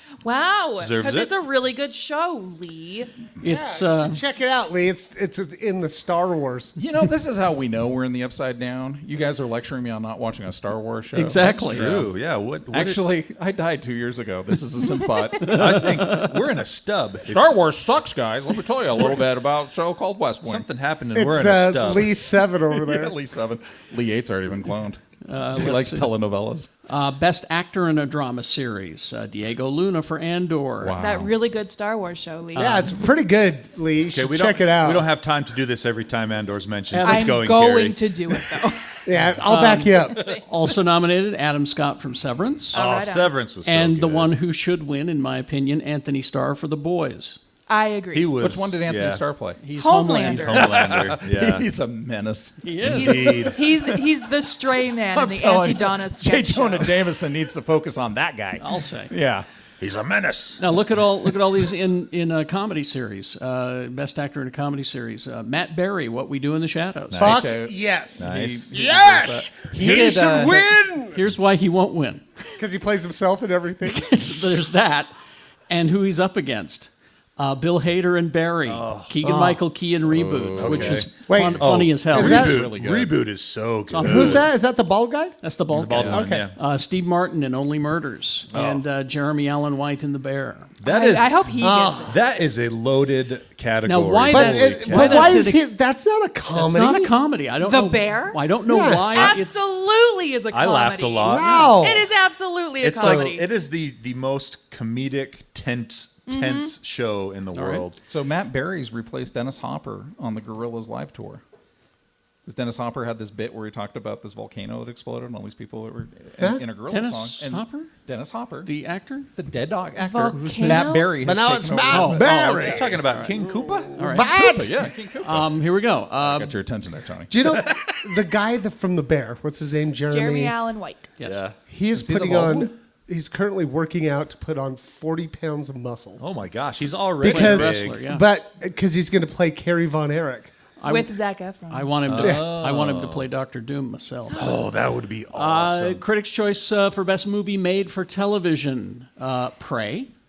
Wow, Deserves because it. it's a really good show, Lee. It's Yeah, you uh, should check it out, Lee. It's it's in the Star Wars. You know, this is how we know we're in the upside down. You guys are lecturing me on not watching a Star Wars show. Exactly. True. Yeah. What, what did- Actually, I died two years ago. This is a simp thought. I think we're in a stub. Star Wars sucks, guys. Let me tell you a little bit about a show called Westwing. Something happened and It's we're in a uh, stub. Lee Seven over there. yeah, Lee Seven. Lee Eight's already been cloned. he Uh, let's likes see. telenovelas. uh, Best Actor in a Drama Series, uh, Diego Luna for Andor. Wow. That really good Star Wars show, Lee. Yeah, it's pretty good, Lee. You Okay, should we check don't, it out. We don't have time to do this every time Andor's mentioned. Adam- Keep I'm going, Gary. to do it though. yeah, I'll back you up. Also nominated Adam Scott from Severance. Oh, Alright, Adam. Severance was so and the good. one who should win, in my opinion, Anthony Starr for The Boys. I agree. he was. Which one did Anthony yeah. Starr play? He's Homelander. Homelander. Yeah. He's a menace. He is. Indeed. He's he's the stray man in the telling anti you, Donna Jay sketch Jonah show. Jameson needs to focus on that guy. I'll say. Yeah. He's a menace. Now look at all look at all these in in uh, comedy series. Uh, best actor in a comedy series. Uh, Matt Berry, What We Do in the Shadows. Fuck Okay. yes, Nice. yes, He, did, should uh, win Here's why he won't win. because he plays himself in everything. There's that, and who he's up against. Uh, Bill Hader and Barry, Keegan Michael Key and Reboot, which Oh. okay. Oh. is Wait. fun, funny as hell. is that- Reboot, really good. Reboot is so good. on Who's that? Is that the bald guy? That's the bald, Bald guy. one, Okay. yeah. Oh. Uh, Steve Martin in Only Murders, and uh, Jeremy Allen White in The Bear. That I, is. Ah. I hope he gets it. That is a loaded category. Now, why But, Holy it- cow. but That's why in is a- he? That's not a comedy. It's not a comedy. I don't The know. Bear? I don't know Yeah. why. it's- Absolutely is a I comedy. laughed a lot. Wow. It is absolutely a It's comedy. like it is the the most comedic tense tense show in the right. world. So Matt Berry's replaced Dennis Hopper on the Gorillas live tour. Because Dennis Hopper had this bit where he talked about this volcano that exploded and all these people that were in, Huh? in a Gorilla Dennis song. And Hopper? Dennis Hopper. The, the actor. dead dog actor. Volcano? Matt Berry. has But now taken it's over. Matt Oh, Berry. You're talking about King Koopa? All right. But Yeah, King Koopa. Um, here we go. Uh, Got your attention there, Tony. do you know the guy that, from the Bear? What's his name? Jeremy. Jeremy Allen White. yes. Yeah. He is, Is he the putting bald on. one? He's currently working out to put on forty pounds of muscle. Oh my gosh, he's already because, big. wrestler, yeah. but because he's going to play Kerry Von Erich. I, with Zac Efron. I want him. To, I want him to play Doctor Doom myself. Oh, that would be Uh, awesome. Critics' Choice uh, for Best Movie Made for Television: uh, Prey,